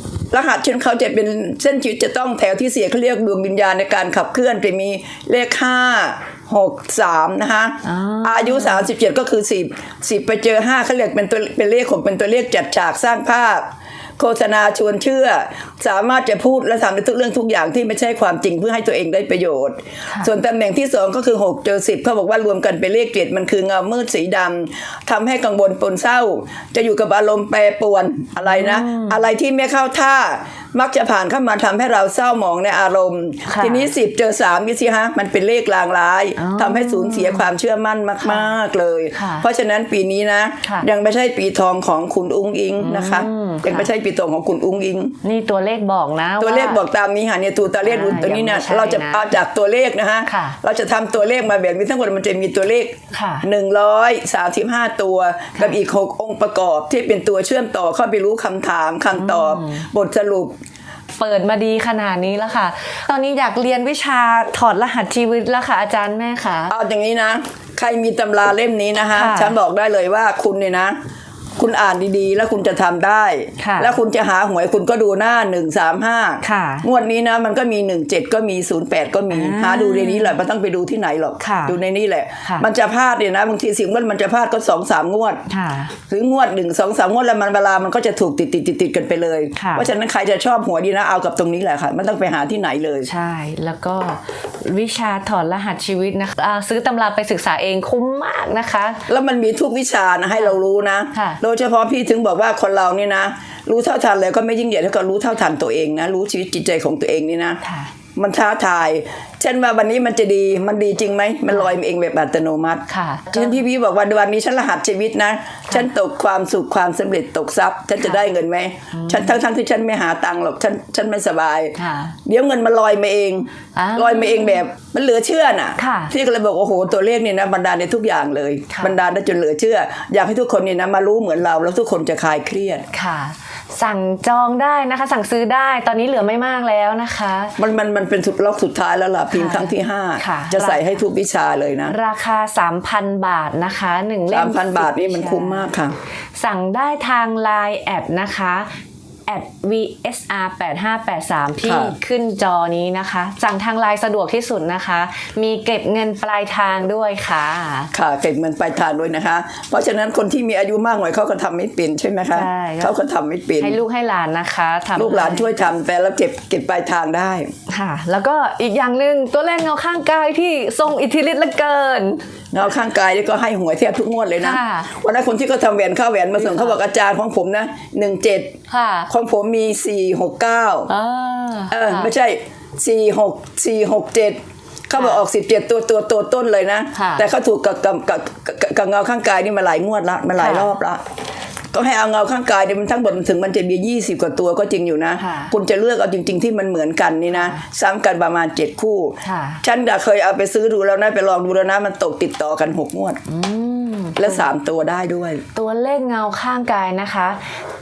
รหัสเช่นเขาจะเป็นเส้นชีวิตจะต้องแถวที่เสียเขาเรียกดวงวิญญาณในการขับเคลื่อนจะมีเลขห้าหกสามนะคะอ๋อออายุ37ก็คือสิบสิบไปเจอห้าเขาเรียกเป็นตัวเป็นเลขของเป็นตัวเลขจัดฉากสร้างภาพ โฆษณาชวนเชื่อ สามารถจะพูดและทำในทุกเรื่องทุกอย่างที่ไม่ใช่ความจริงเพื่อให้ตัวเองได้ประโยชน์ ส่วนตำแหน่งที่สองก็คือ6เจอสิบเขาบอกว่ารวมกันเป็นเลขเจ็ดมันคือเงามืดสีดำทำให้กังวลปนเศร้า จะอยู่กับอารมณ์แปรปรวนอะไรนะ อะไรที่ไม่เข้าท่า มักจะผ่านเข้ามาทำให้เราเศร้าหมองในอารมณ์ค่ะทีนี้สิบเจอสามนี่สิฮะมันเป็นเลขลางร้ายอ๋อทำให้สูญเสียความเชื่อมั่นมากๆเลยค่ะเพราะฉะนั้นปีนี้นะค่ะยังไม่ใช่ปีทองของคุณอุ้งอิงนะคะอืมยังไม่ค่ะใช่ปีทองของคุณอุ้งอิง นี่ตัวเลขบอกนะตัวเลขาบอกตามนี้ค่ะเนี่ยตัวตัวเลขอ่าตัวนี้นะยังไม่ใช่เราจะนะเอาจากตัวเลขนะฮะค่ะเราจะทำตัวเลขมาแบบนี้ทั้งหมดมันจะมีตัวเลขค่ะหนึ่งร้อยสามสิบห้าตัว กับอีกหกองค์ประกอบที่เป็นตัวเชื่อมต่อเข้าไปรู้คำถามคำตอบบทสรุป เปิดมาดีขนาดนี้แล้วค่ะ ตอนนี้อยากเรียนวิชาถอดรหัสชีวิตแล้วค่ะ อาจารย์แม่ค่ะ เอาอย่างนี้นะ ใครมีตำราเล่มนี้นะคะ ค่ะ ฉันบอกได้เลยว่าคุณเนี่ยนะ คุณอ่านดีๆ แล้วคุณจะทำได้ค่ะแล้วคุณจะหาหวยคุณก็ดูหน้าหนึ่งสามห้าค่ะงวดนี้นะมันก็มีหนึ่งเจ็ดก็มีศูนย์แปดก็มีอ่าหาดูในนี้แหละไม่ต้องไปดูที่ไหนหรอกค่ะดูในนี้แหละค่ะมันจะพลาดเนี่ยนะบางทีสิ่งว่ามันจะพลาดก็สองสามงวดค่ะหรืองวดหนึ่งสองสามงวดแล้วมันเวลามันก็จะถูกติดติดติดติดกันไปเลยค่ะเพราะฉะนั้นใครจะชอบหวยดีนะเอากับตรงนี้แหละค่ะไม่ต้องไปหาที่ไหนเลยใช่ แล้วก็วิชาถอดรหัสชีวิตนะคะอ่าซื้อตำราไปศึกษาเองคุ้มมากนะคะ แล้วมันมีทุกวิชานะให้เรารู้นะค่ะโดยเฉพาะพี่ถึงบอกว่าคนเรานี่นะ รู้เท่าทันเลยก็ไม่ยิ่งใหญ่เท่ากับรู้เท่าทันตัวเองนะ รู้ชีวิตจิตใจของตัวเองนี่นะค่ะมันท้าทาย เช่นว่าวันนี้มันจะดีมันดีจริงไหมมันลอยมาเองแบบอัตโนมัติค่ะเช่นพี่พี่บอกว่าวันนี้ฉันรหัสชีวิตนะ ฉันตกความสุขความสำเร็จตกทรัพย์ ฉันจะได้เงินไหมฉันทั้งทั้งที่ฉันไม่หาตังค์หรอกฉันฉันไม่สบายค่ะเดี๋ยวเงินมันลอยมาเองอ่าลอยมาเองแบบมันเหลือเชื่อน่ะค่ะพี่ก็เลยบอกโอ้โหตัวเลขนี่นะบรรดาลในทุกอย่างเลยค่ะบรรดาลได้จนเหลือเชื่อ อยากให้ทุกคนนี่นะมารู้เหมือนเราแล้วทุกคนจะคลายเครียดค่ะ สั่งจองได้นะคะ สั่งซื้อได้ตอนนี้เหลือไม่มากแล้วนะคะ มันมันมันเป็นสุดล็อกสุดท้ายแล้วล่ะพิมพ์ครั้งที่ห้าค่ะจะใส่ให้ทุกวิชาเลยนะราคา 3,000 บาทนะคะหนึ่งเล่สามมพันบาทนี่มันคุ้มมากค่ะ สั่งได้ทาง Line แอดนะคะ แอด VSR 8583 ที่ค่ะขึ้นจอนี้นะคะ สั่งทางไลน์สะดวกที่สุดนะคะ มีเก็บเงินปลายทางด้วยค่ะ ค่ะเก็บเงินปลายทางด้วยนะคะ เพราะฉะนั้นคนที่มีอายุมากหน่อยเขาก็ทำไม่เป็นใช่ไหมคะใช่เขาก็ทำไม่เป็นให้ลูกให้หลานนะคะทำลูกหลานช่วยทำแต่เราเก็บเก็บปลายทางได้ค่ะ แล้วก็อีกอย่างหนึ่งตัวเลขเงาข้างกายที่ทรงอิทธิฤทธิ์เหลือเกินเงาข้างกายนี่ก็ให้หวยแทบทุกงวดเลยนะค่ะวันนั้นคนที่เขาทำแหวนเข้าแหวนมาส่งเขาบอกอาจารย์ของผมนะหนึ่งเจ็ดค่ะของผมมีสี่หกเก้าอ่าเออไม่ใช่สี่หกสี่หกเจ็ดเขาบอกออกสิบเจ็ดตัวตัวตัวต้นเลยนะค่ะแต่เขาถูกกับกับกับกับกับเงาข้างกายนี่มาหลายงวดละมาหลายค่ะรอบละ ก็ให้เอาเงาข้างกายเนี่ยมันทั้งหมดถึงมันจะมียี่สิบกว่าตัวก็จริงอยู่นะค่ะคุณจะเลือกเอาจริง ๆ ที่มันเหมือนกันนี่นะซ้ำกันประมาณเจ็ดคู่ค่ะฉันน่ะเคยเอาไปซื้อดูแล้วนะไปลองดูแล้วนะมันตกติดต่อกันหกงวดอืมและสามตัวได้ด้วย ตัวเลขเงาข้างกายนะคะ